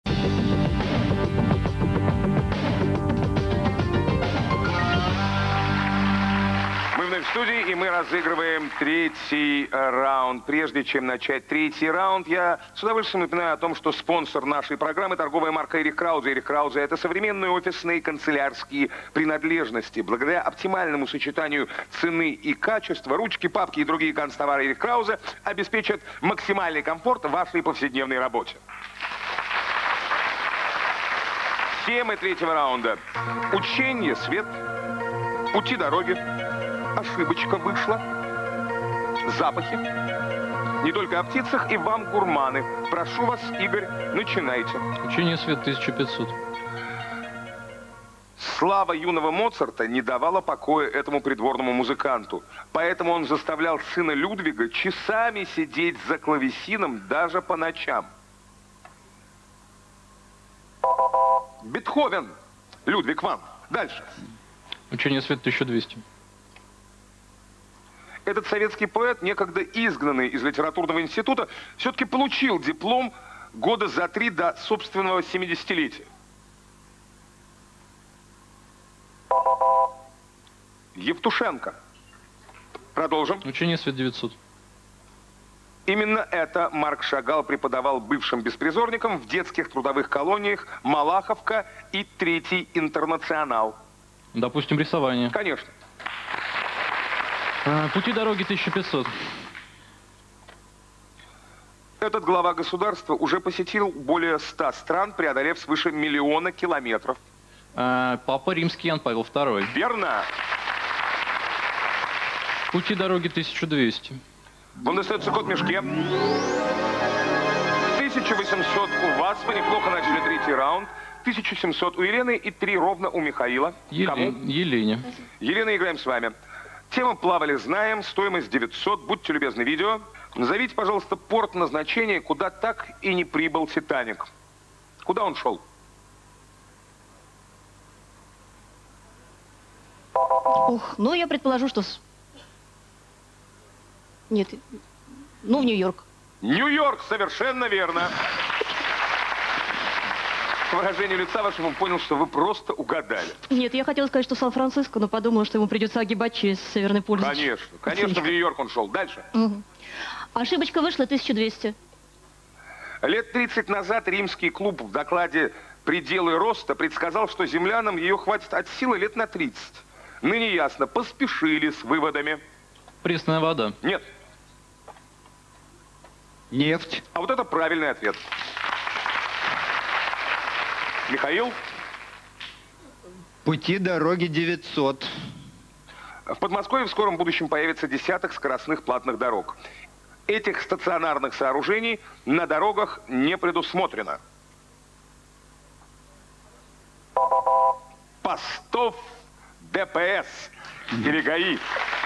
Студии, и мы разыгрываем третий э, раунд. Прежде чем начать третий раунд, я с удовольствием напоминаю о том, что спонсор нашей программы – торговая марка Эрих Краузе. Эрих Краузе – это современные офисные канцелярские принадлежности. Благодаря оптимальному сочетанию цены и качества, ручки, папки и другие канцтовары Эрих Краузе обеспечат максимальный комфорт в вашей повседневной работе. Темы третьего раунда. Учение, свет, пути дороги, ошибочка вышла, запахи. Не только о птицах и вам, гурманы. Прошу вас, Игорь, начинайте. Учение свет 1500. Слава юного Моцарта не давала покоя этому придворному музыканту. Поэтому он заставлял сына Людвига часами сидеть за клавесином даже по ночам. Бетховен. Людвиг вам. Дальше. Учение свет 1200. Этот советский поэт, некогда изгнанный из литературного института, все-таки получил диплом года за три до собственного 70-летия. Евтушенко. Продолжим. Учение свет 900. Именно это Марк Шагал преподавал бывшим беспризорникам в детских трудовых колониях Малаховка и Третий Интернационал. Допустим, рисование. Конечно. А, Пути дороги 1500. Этот глава государства уже посетил более ста стран, преодолев свыше миллиона километров. А, Папа римский Ян Павел II. Верно. Пути дороги 1200. Вам достается кот в мешке. 1800 у вас. Вы неплохо начали третий раунд. 1700 у Елены и три ровно у Михаила. Кому? Еле- Елене. Елена, играем с вами. Тема «Плавали, знаем», стоимость 900. Будьте любезны, видео. Назовите, пожалуйста, порт назначения, куда так и не прибыл «Титаник». Куда он шел? Ух, ну я предположу, что... с- Нет, ну в Нью-Йорк. Нью-Йорк, совершенно верно. Выражению лица вашему понял, что вы просто угадали. Нет, я хотела сказать, что Сан-Франциско, но подумала, что ему придется огибать через Северный полюс. Конечно, конечно, в Нью-Йорк он шел. Дальше. Мгм. Ошибочка вышла 1200. Лет 30 назад римский клуб в докладе «Пределы роста» предсказал, что землянам ее хватит от силы лет на 30. Ныне ясно, поспешили с выводами. Пресная вода. Нет, Нефть. а вот это правильный ответ. Михаил, Пути дороги 900. в Подмосковье в скором будущем появится десяток скоростных платных дорог. Этих стационарных сооружений на дорогах не предусмотрено. Постов ДПС или ГАИ.